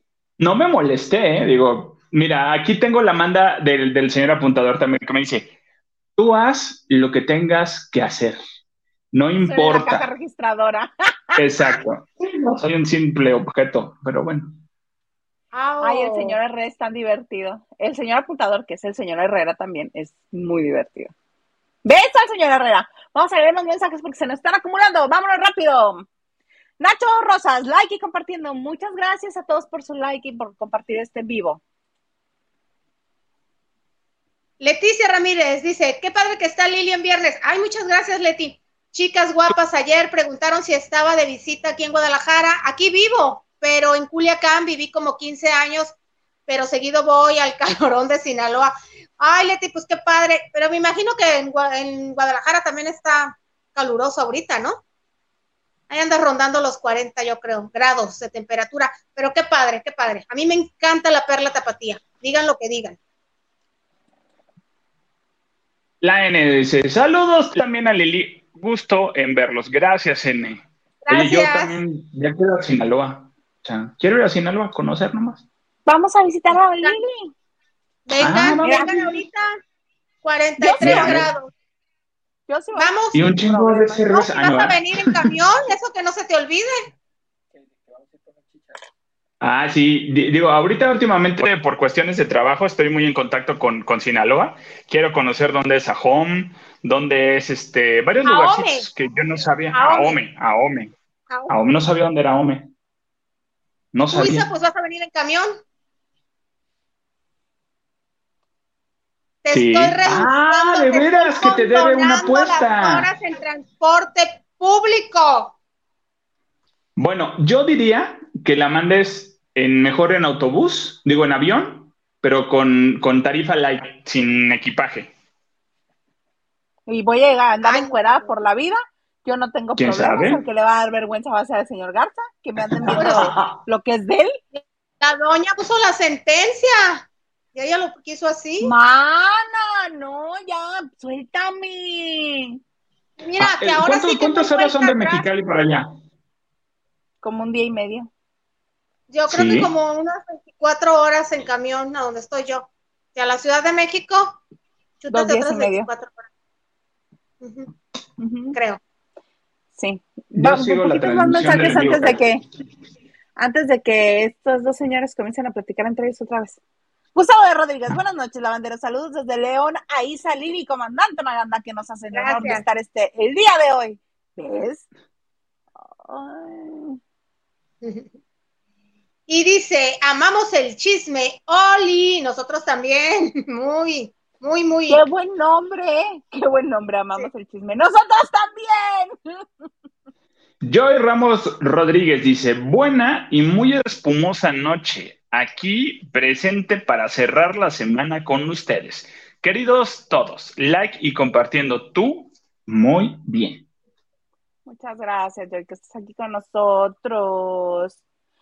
No me molesté, ¿eh? Digo, mira, aquí tengo la manda del, del señor apuntador también que me dice, tú haz lo que tengas que hacer. No importa. Soy la caja registradora. Exacto. soy un simple objeto, pero bueno. Ay, el señor Herrera es tan divertido. El señor apuntador, que es el señor Herrera también, es muy divertido. ¿Ves al señor Herrera? Vamos a leer los mensajes porque se nos están acumulando. Vámonos rápido. Nacho Rosas, like y compartiendo. Muchas gracias a todos por su like y por compartir este vivo. Leticia Ramírez dice, qué padre que está Lili en viernes. Ay, muchas gracias, Leti. Chicas guapas, ayer preguntaron si estaba de visita aquí en Guadalajara. Aquí vivo, pero en Culiacán viví como 15 años, pero seguido voy al calorón de Sinaloa. Ay, Leti, pues qué padre. Pero me imagino que en, Guadalajara también está caluroso ahorita, ¿no? Ahí anda rondando los 40, yo creo, grados de temperatura. Pero qué padre, qué padre. A mí me encanta la perla tapatía. Digan lo que digan. La N dice, saludos también a Lili. Gusto en verlos. Gracias, N. Gracias. yo también ya quiero a Sinaloa. O sea, quiero ir a Sinaloa a conocer nomás. Vamos a visitar a Lili. Vengan, ah, vengan ahorita. 43 grados. Yo sí Vamos. Y un chingo de cerveza. ¿Vas a venir en camión? Eso que no se te olvide. Ah, sí, digo, ahorita últimamente por cuestiones de trabajo estoy muy en contacto con, con Sinaloa. Quiero conocer dónde es Ahome, dónde es este, varios lugares que yo no sabía. Ahome, Ahome. Ahome. No sabía dónde era Ahome. No sabía. Luisa, pues vas a venir en camión. Te estoy reduciendo. Ah, de veras, que te debe una apuesta. horas en transporte público. Bueno, yo diría que la mandes en mejor en autobús, digo en avión, pero con, con tarifa light, sin equipaje. Y voy a andar encuerada por la vida. Yo no tengo problemas. El que le va a dar vergüenza va a ser el señor Garza, que me anden viendo lo que es de él. La doña puso la sentencia. Y ella lo quiso así. Mana, no, ya, suéltame. Mira, ah, que ahora ¿cuántos, sí ¿Cuántas horas son de Mexicali para allá? Como un día y medio. Yo creo que como unas 24 horas en camión a donde estoy yo. Y a la Ciudad de México, chútate otras 24 horas. Creo. Sí. Vamos, un poquito más mensajes antes de que antes de que estos dos señores comiencen a platicar entre ellos otra vez. Gustavo de Rodríguez, buenas noches, lavandero. Saludos desde León, ahí salir y comandante Maganda, que nos hace el honor de estar este, el día de hoy. ¿Ves? Y dice, amamos el chisme. Oli, nosotros también. Muy, muy, muy. Qué buen nombre, qué buen nombre, amamos el chisme. Nosotros también. Joy Ramos Rodríguez dice, buena y muy espumosa noche aquí presente para cerrar la semana con ustedes. Queridos todos, like y compartiendo tú muy bien. Muchas gracias, Joy, que estás aquí con nosotros.